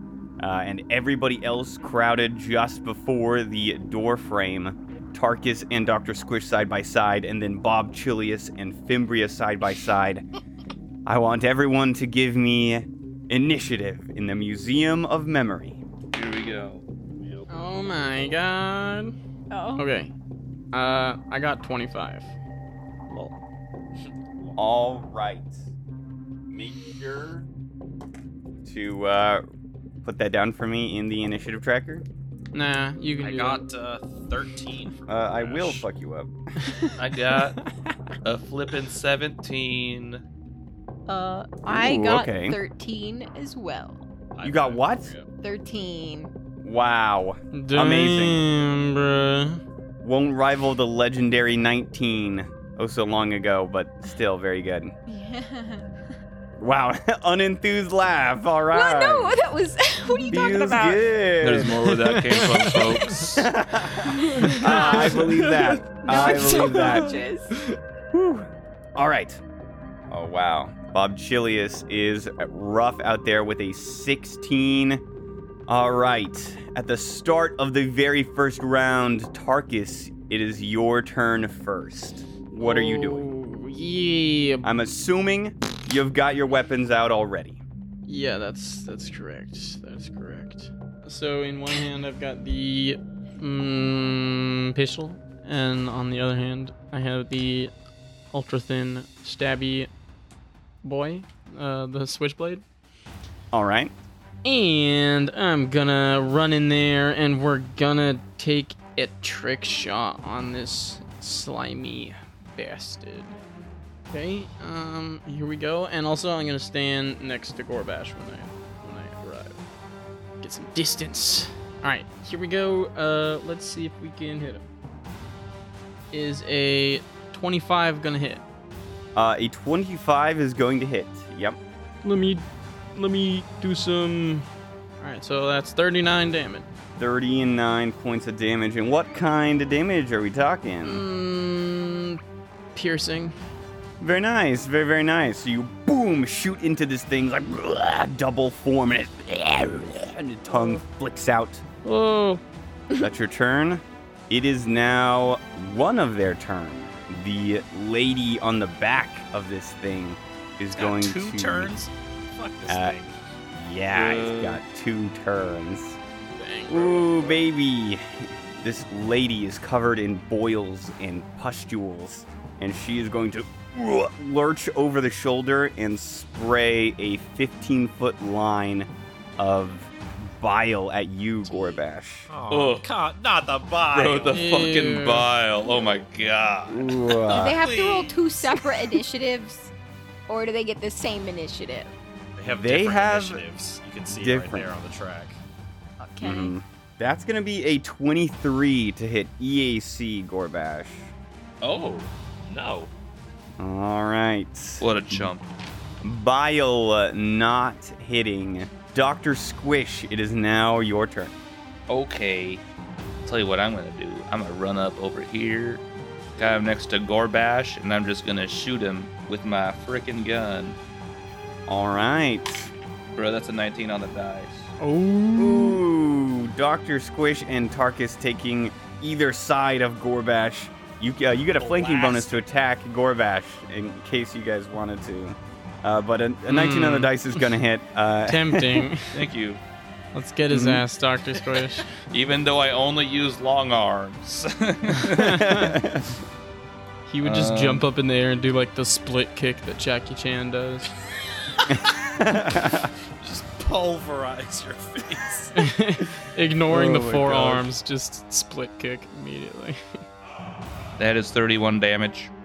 uh, and everybody else crowded just before the door frame. Tarkus and Dr. Squish side by side, and then Bob Chilius and Fimbria side by side. I want everyone to give me initiative in the Museum of Memory. Here we go. Oh my god. oh. Okay. Uh, I got 25. All right. Make sure to uh, put that down for me in the initiative tracker. Nah, you can I do got uh, 13. for Uh, I will Crash. fuck you up. I got a flippin' 17. Uh, I Oh. Ooh, got okay. 13 as well. You got what? 13. Wow. that. Amazing. Damn, bruh. Won't rival the legendary 19 oh so long ago, but still very good. Yeah. Wow. Unenthused laugh. All right. Well, no, that was. what are you talking Feels about? good. There's more where that came from, folks. Ah, I believe that. I Not so believe that. gorgeous. Whew. All right. Oh, wow. Bob Chilius is rough out there with a 16. All right. At the start of the very first round, Tarkus, it is your turn first. What are you doing? Oh, Yeah. I'm assuming you've got your weapons out already. Yeah, that's that's correct. That's correct. So in one hand I've got the mm, pistol, and on the other hand I have the ultra thin stabby boy, uh, the switchblade. All right. And I'm gonna run in there, and we're gonna take a trick shot on this slimy bastard. Okay, um, here we go. And also, I'm gonna stand next to Gorbash when I when I arrive. Get some distance. All right, here we go. Uh, let's see if we can hit him. Is a 25 gonna hit? Uh, a 25 is going to hit. Yep. Let me, let me do some. All right, so that's 39 damage. 39 points of damage. And what kind of damage are we talking? Mm, piercing. Very nice, very very nice. So you boom shoot into this thing like blah, double form and it and the tongue flicks out. Oh, That's your turn. It is now one of their turn. The lady on the back of this thing is Got going two to turns. Fuck this Uh, thing. Yeah, it's Uh. got two turns. dang. Ooh, baby. This lady is covered in boils and pustules, and she is going to uh, lurch over the shoulder and spray a 15 foot line of bile at you, Gorbash. Oh, Ugh. God, not the bot. Bro, the Ew. fucking bile. Oh my god. Ooh, Do uh, they have to roll two separate initiatives, or do they get the same initiative? They have They different have initiatives. You can see it right different. there on the track. Okay. mhm. That's going to be a 23 to hit EAC, Gorbash. Oh, no. All right. What a chump. Bile not hitting. Dr. Squish, it is now your turn. Okay. Tell you what I'm gonna do. I'm gonna run up over here, guy up next to Gorbash, and I'm just gonna shoot him with my frickin' gun. All right. Bro, that's a 19 on the dice. Ooh. Ooh, Doctor Squish and Tarkus taking either side of Gorbash. You uh, you get a flanking bonus Blast. to attack Gorbash in case you guys wanted to. Uh, but a, a 19 on the Hmm. dice is gonna hit. Uh, Tempting. Thank you. Let's get his Mhm. ass, Doctor Squish. Even though I only use long arms. He would just Uh, Um, jump up in the air and do like the split kick that Jackie Chan does. Just pulverize your face. Ignoring Oh my the God. forearms, just split kick immediately. that is 31 damage.